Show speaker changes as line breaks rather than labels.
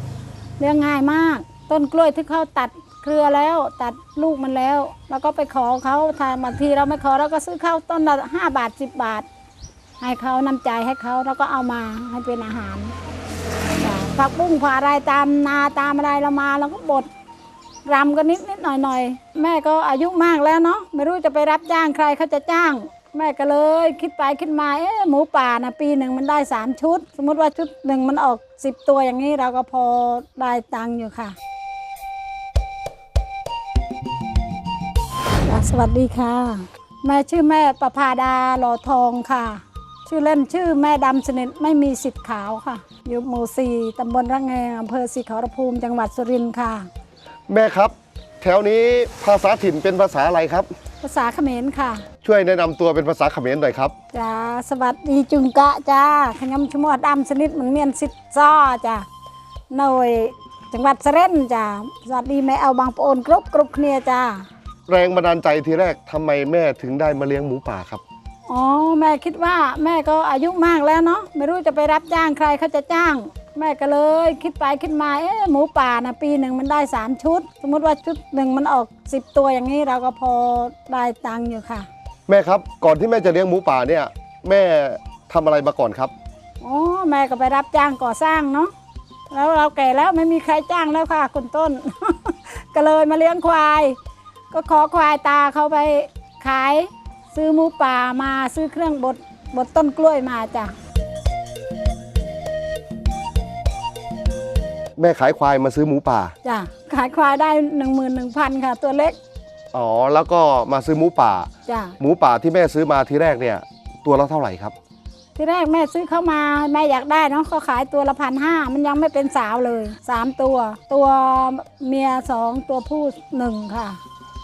เลี้ยงง่ายมาก ต้นกล้วยที่เขาตัดเครือแล้ว ตัดลูกมันแล้ว แล้วก็ไปขอเขาถ้าบางทีเราไม่ขอเราก็ซื้อข้าวต้นละห้าบาทสิบบาท ให้เขานำใจให้เขาแล้วก็เอามาให้เป็นอาหารผักบุ้งผักอะไรตามนาตามอะไรเรามาเราก็บดรำกันนิดนิดหน่อยหน่อยแม่ก็อายุมากแล้วเนาะไม่รู้จะไปรับจ้างใครเขาจะจ้าง แม่ก็เลย คิดไปคิดมาเอ๊ะหมูป่านะปีหนึ่งมันได้สามชุด สมมติว่าชุดหนึ่งมันออกสิบตัวอย่างนี้เราก็พอได้ตังค์อยู่ค่ะจ้ะสวัสดีค่ะ แม่ชื่อแม่ประภาดาหล่อทองค่ะ ชื่อเล่นชื่อแม่ดำสนิทไม่มีสิทธิ์ขาวค่ะ อยู่หมู่สี่ตำบลระแงงอำเภอศรีขอรภูมิจังหวัดสุรินทร์ค่ะ
แม่ครับ แถวนี้ภาษาถิ่นเป็นภาษาอะไรครับ
ภาษาเขมรค่ะ
ช่วยแนะนำตัวเป็นภาษาเขมรหน่อยครับ
จ้าสวัสดีจุงกะจ้าขยำชะมวดำสนิทเหมือนเมียนสิทธิ์ซ้อจ้าหน่วยจังหวัดสะเร่นจ้าสวัสดีแม่เอาบางปะโอนกรุบกรุบเคลียจ้า
แรงบันดาลใจทีแรกทำไมแม่ถึงได้มาเลี้ยงหมูป่าครับ
อ๋อแม่คิดว่าแม่ก็อายุมากแล้วเนาะไม่รู้จะไปรับจ้างใครเขาจะจ้าง แม่ก็เลยคิดไปคิดมาเอ๊ะหมูป่านะปีหนึ่งมันได้สามชุด สมมติว่าชุดหนึ่งมันออกสิบตัวอย่างนี้เราก็พอได้ตังค์อยู่ค่ะ
แม่ครับก่อนที่แม่จะเลี้ยงหมูป่าเนี่ย แม่ทำอะไรมาก่อนครับ
อ๋อแม่ก็ไปรับจ้างก่อสร้างเนาะแล้วเราแก่แล้วไม่มีใครจ้างแล้วค่ะ คุณต้น ก็เลยมาเลี้ยงควาย ก็ขอควายตาเขาไปขาย ซื้อหมูป่ามาซื้อเครื่องบดบดต้นกล้วยมาจ้ะ
แม่ขายควายมาซื้อหมูป่า
จ้ะขายควายได้หนึ่งหมื่นหนึ่งพันค่ะ ตัวเล็ก
อ๋อแล้วก็มาซื้อหมูป่า
จ้ะ
หมูป่าที่แม่ซื้อมาทีแรกเนี่ย ตัวละเท่าไหร่ครับ
ที่แรกแม่ซื้อเข้ามาแม่อยากได้เนาะเขาขายตัวละพันห้ามันยังไม่เป็นสาวเลยสามตัว ตัวเมียสองตัวผู้หนึ่งค่ะ